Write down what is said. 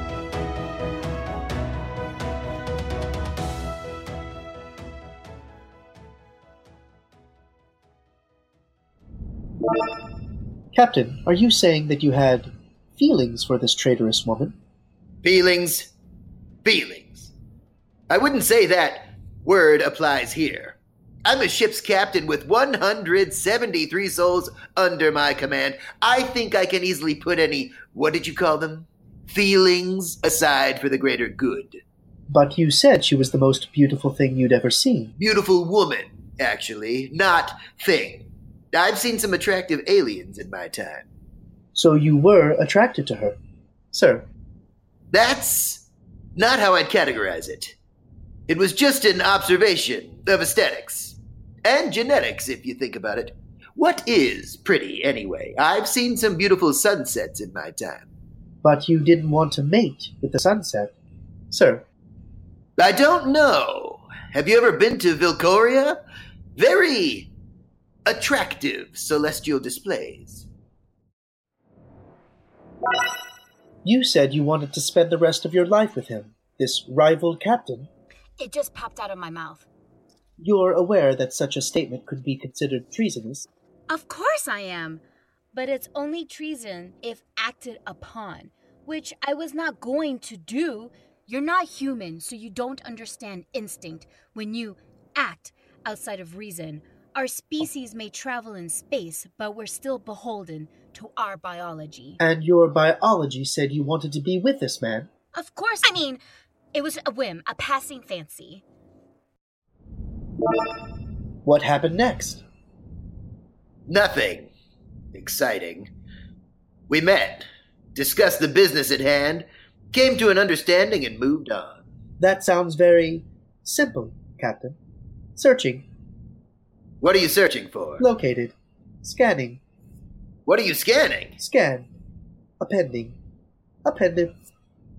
Captain, are you saying that you had feelings for this traitorous woman? Feelings? Feelings. I wouldn't say that word applies here. I'm a ship's captain with 173 souls under my command. I think I can easily put any, what did you call them? Feelings aside for the greater good. But you said she was the most beautiful thing you'd ever seen. Beautiful woman, actually, not thing. I've seen some attractive aliens in my time. So you were attracted to her. Sir, That's not how I'd categorize it. It was just an observation of aesthetics. And genetics, if you think about it. What is pretty, anyway? I've seen some beautiful sunsets in my time. but you didn't want to mate with the sunset. Sir, I don't know. Have you ever been to Vilcoria? Very attractive celestial displays. you said you wanted to spend the rest of your life with him, this rival captain. It just popped out of my mouth. You're aware that such a statement could be considered treasonous. Of course I am. But it's only treason if acted upon, which I was not going to do. You're not human, so you don't understand instinct when you act outside of reason. Our species may travel in space, but we're still beholden to our biology. And your biology said you wanted to be with this man. Of course, I mean, it was a whim, a passing fancy. What happened next? Nothing exciting. We met, discussed the business at hand, came to an understanding, and moved on. That sounds very simple, Captain. Searching, What are you searching for? located, scanning, What are you scanning? scan, appending, appended.